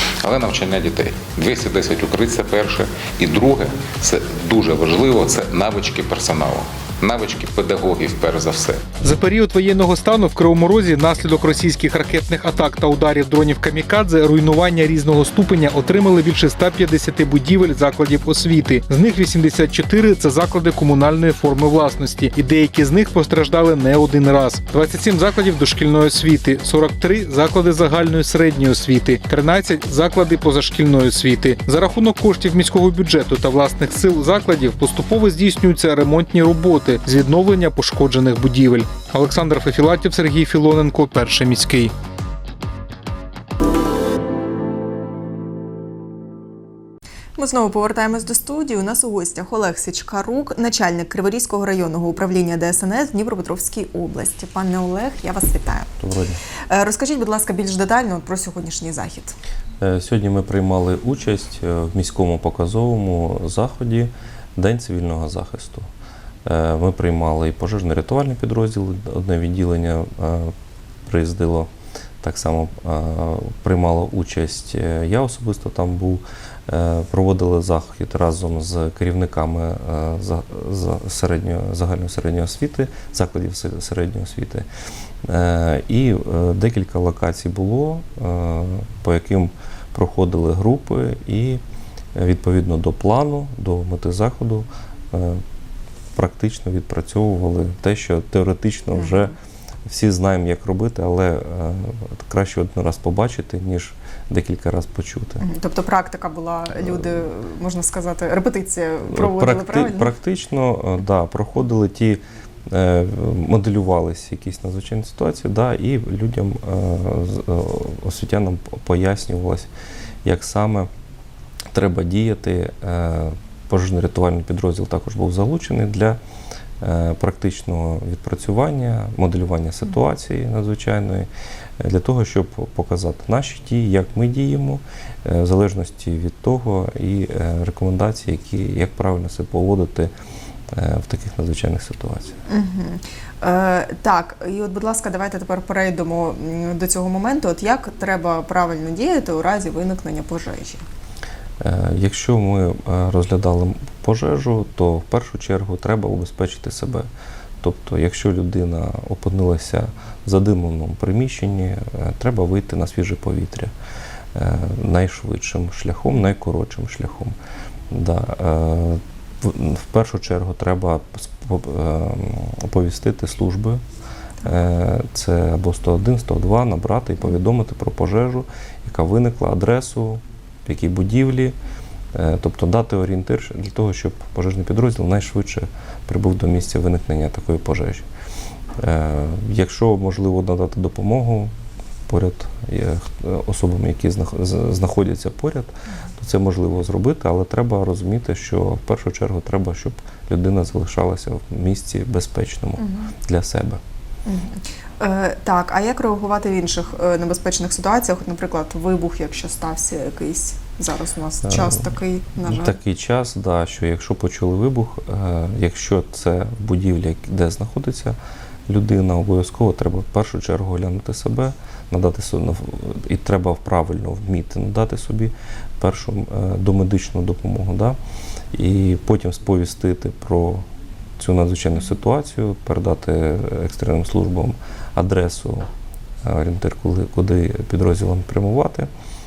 Але навчання дітей. 210 укриття перше. І друге, це дуже важливо, це навички персоналу. Навички педагогів, перш за все. За період воєнного стану в Кривому Розі внаслідок російських ракетних атак та ударів дронів камікадзе руйнування різного ступеня отримали більше 150 будівель закладів освіти. З них 84 – це заклади комунальної форми власності, і деякі з них постраждали не один раз. 27 закладів дошкільної освіти, 43 – заклади загальної середньої освіти, 13 – заклади позашкільної освіти. За рахунок коштів міського бюджету та власних сил закладів поступово здійснюються ремонтні роботи з відновлення пошкоджених будівель. Олександр Фефілатів, Сергій Філоненко, перший міський. Ми знову повертаємось до студії. У нас у гостях Олег Січкарук, начальник Криворізького районного управління ДСНС в Дніпропетровській області. Пане Олег, я вас вітаю. Доброго дня. Е, Розкажіть, будь ласка, більш детально про сьогоднішній захід. Е, Сьогодні ми приймали участь е, в міському показовому заході День цивільного захисту. Е, Ми приймали і пожежно-рятувальний підрозділ, одне відділення е, приїздило так само е, приймало участь. Я особисто там був. Проводили захід разом з керівниками загальної середньої освіти, закладів середньої освіти. І декілька локацій було, по яким проходили групи, і відповідно до плану, до мети заходу, практично відпрацьовували те, що теоретично вже всі знаємо, як робити, але е, краще один раз побачити, ніж декілька разів почути. Тобто практика була, люди, можна сказати, репетиція проводили Практи- правильно? Практично, е, да, проходили ті, е, моделювалися якісь надзвичайні ситуації, да, і людям, е, е, освітянам пояснювалось, як саме треба діяти е, пожежно-рятувальний підрозділ також був залучений для е, практичного відпрацювання, моделювання ситуації надзвичайної, е, для того, щоб показати наші дії, як ми діємо, е, в залежності від того і рекомендації, які, як правильно себе поводити в таких надзвичайних ситуаціях. Угу. Е, так, і от, будь ласка, давайте тепер перейдемо до цього моменту. От як треба правильно діяти у разі виникнення пожежі? Е, Якщо ми е, розглядали пожежу, то в першу чергу треба убезпечити себе. Тобто, якщо людина опинилася в задимленому приміщенні, е, треба вийти на свіже повітря найшвидшим шляхом, найкоротшим шляхом. Да. В першу чергу треба оповістити служби. Це або 101, 102, набрати і повідомити про пожежу, яка виникла, адресу, в якій будівлі, е, тобто дати орієнтир для того, щоб пожежний підрозділ найшвидше прибув до місця виникнення такої пожежі. Е, Якщо можливо надати допомогу поряд особам, які знаходяться поряд, то це можливо зробити, але треба розуміти, що в першу чергу треба, щоб людина залишалася в місці безпечному для себе. Е, так, а як реагувати в інших е, небезпечних ситуаціях? От, наприклад, вибух, якщо стався якийсь зараз у нас Е, час такий, на жаль. Такий час, да, що якщо почули вибух, якщо це будівля, де знаходиться людина, обов'язково треба в першу чергу глянути себе, надати і треба правильно вміти надати собі першу домедичну допомогу. Да? І потім сповістити про цю надзвичайну ситуацію, передати екстреним службам адресу, е, орієнтир, куди підрозділам прямувати.